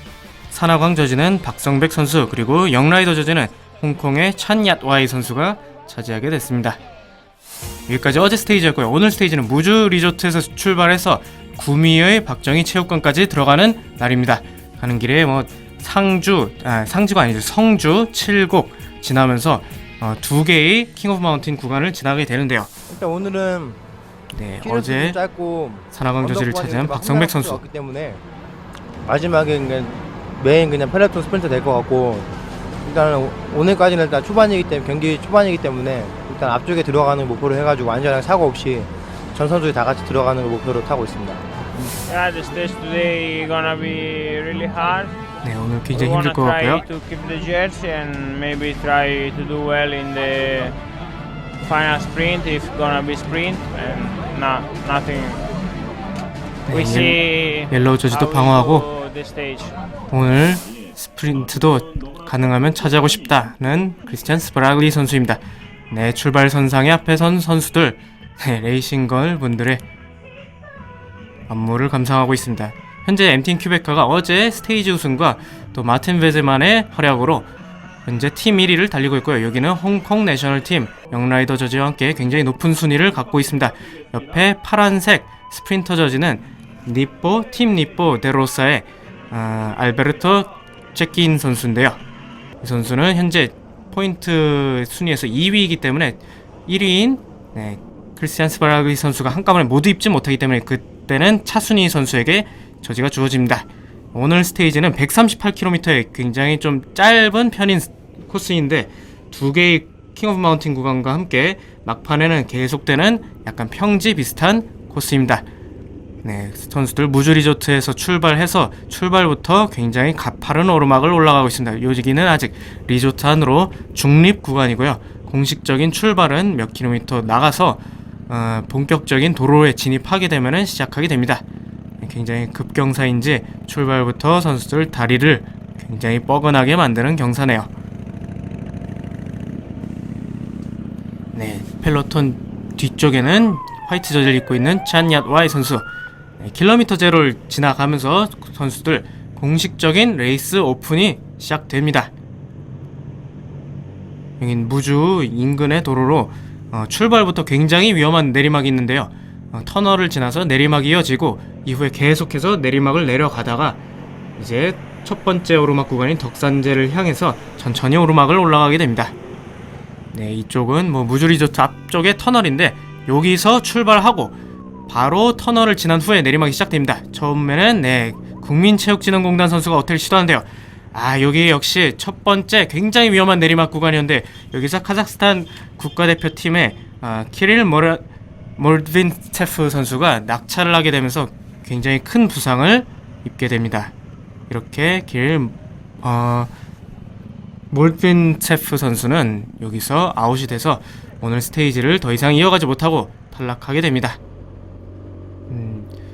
산하광 저지는 박성백 선수 그리고 영라이더 저지는 홍콩의 찬얏와이 선수가 차지하게 됐습니다. 여기까지 어제 스테이지였고요. 오늘 스테이지는 무주 리조트에서 출발해서 구미의 박정희 체육관까지 들어가는 날입니다. 가는 길에 뭐 상주, 아, 상주가 아니죠. 성주, 칠곡 지나면서 어, 두 개의 킹 오브 마운틴 구간을 지나게 되는데요. 일단 오늘은 네, 어제 좀 짧고 산하광 저지를 언덕 차지한 박성백 막 선수. 때문에 마지막에 그냥 메인 그냥 펠레톤 스프린트 될 것 같고 일단 은 오늘까지는 일단 초반이기 때문에 경기 초반이기 때문에 일단 앞쪽에 들어가는 목표로 해가지고 안전하게 사고 없이 전 선수들이 다 같이 들어가는 걸 목표로 타고 있습니다. Yeah, the stage today gonna be really hard. 네, 오늘 굉장히 힘들 것 같고요. to keep the jets and maybe try to do well in the final sprint if gonna be sprint and not nothing. We 네, see 옐로우 저지도 방어하고 the stage. 오늘 스프린트도 가능하면 차지하고 싶다는 크리스찬 스브라글리 선수입니다. 네, 출발 선상에 앞에 선 선수들 네, 레이싱걸 분들의 안무를 감상하고 있습니다. 현재 MTN 큐베카가 어제 스테이지 우승과 또 마틴 베제만의 활약으로 현재 팀 1위를 달리고 있고요. 여기는 홍콩 내셔널 팀 영라이더 저지와 함께 굉장히 높은 순위를 갖고 있습니다. 옆에 파란색 스프린터 저지는 니뽀 팀 니뽀 데로사의 아, 알베르토 제킨 선수인데요. 이 선수는 현재 포인트 순위에서 2위이기 때문에 1위인 네, 크리스티안 스바라기 선수가 한꺼번에 모두 입지 못하기 때문에 그때는 차순희 선수에게 저지가 주어집니다. 오늘 스테이지는 138km의 굉장히 좀 짧은 편인 코스인데 두 개의 킹 오브 마운틴 구간과 함께 막판에는 계속되는 약간 평지 비슷한 코스입니다. 네, 선수들 무주 리조트에서 출발해서 출발부터 굉장히 가파른 오르막을 올라가고 있습니다. 여기는 아직 리조트 안으로 중립 구간이고요. 공식적인 출발은 몇 킬로미터 나가서 어, 본격적인 도로에 진입하게 되면 시작하게 됩니다. 굉장히 급경사인지 출발부터 선수들 다리를 굉장히 뻐근하게 만드는 경사네요. 네, 펠로톤 뒤쪽에는 화이트 저지를 입고 있는 찬얏 와이 선수. 네, 킬로미터 제로를 지나가면서 선수들 공식적인 레이스 오픈이 시작됩니다. 여긴 무주 인근의 도로로 어, 출발부터 굉장히 위험한 내리막이 있는데요. 어, 터널을 지나서 내리막이 이어지고 이후에 계속해서 내리막을 내려가다가 이제 첫 번째 오르막 구간인 덕산제를 향해서 천천히 오르막을 올라가게 됩니다. 네, 이쪽은 뭐 무주 리조트 앞쪽에 터널인데 여기서 출발하고 바로 터널을 지난 후에 내리막이 시작됩니다. 처음에는 네, 국민체육진흥공단 선수가 어택을 시도하는데요. 아, 여기 역시 첫 번째 굉장히 위험한 내리막 구간이었는데 여기서 카자흐스탄 국가대표팀의 아, 키릴 모라 몰빈체프 선수가 낙차를 하게 되면서 굉장히 큰 부상을 입게 됩니다. 이렇게 길 어, 몰빈체프 선수는 여기서 아웃이 돼서 오늘 스테이지를 더 이상 이어가지 못하고 탈락하게 됩니다.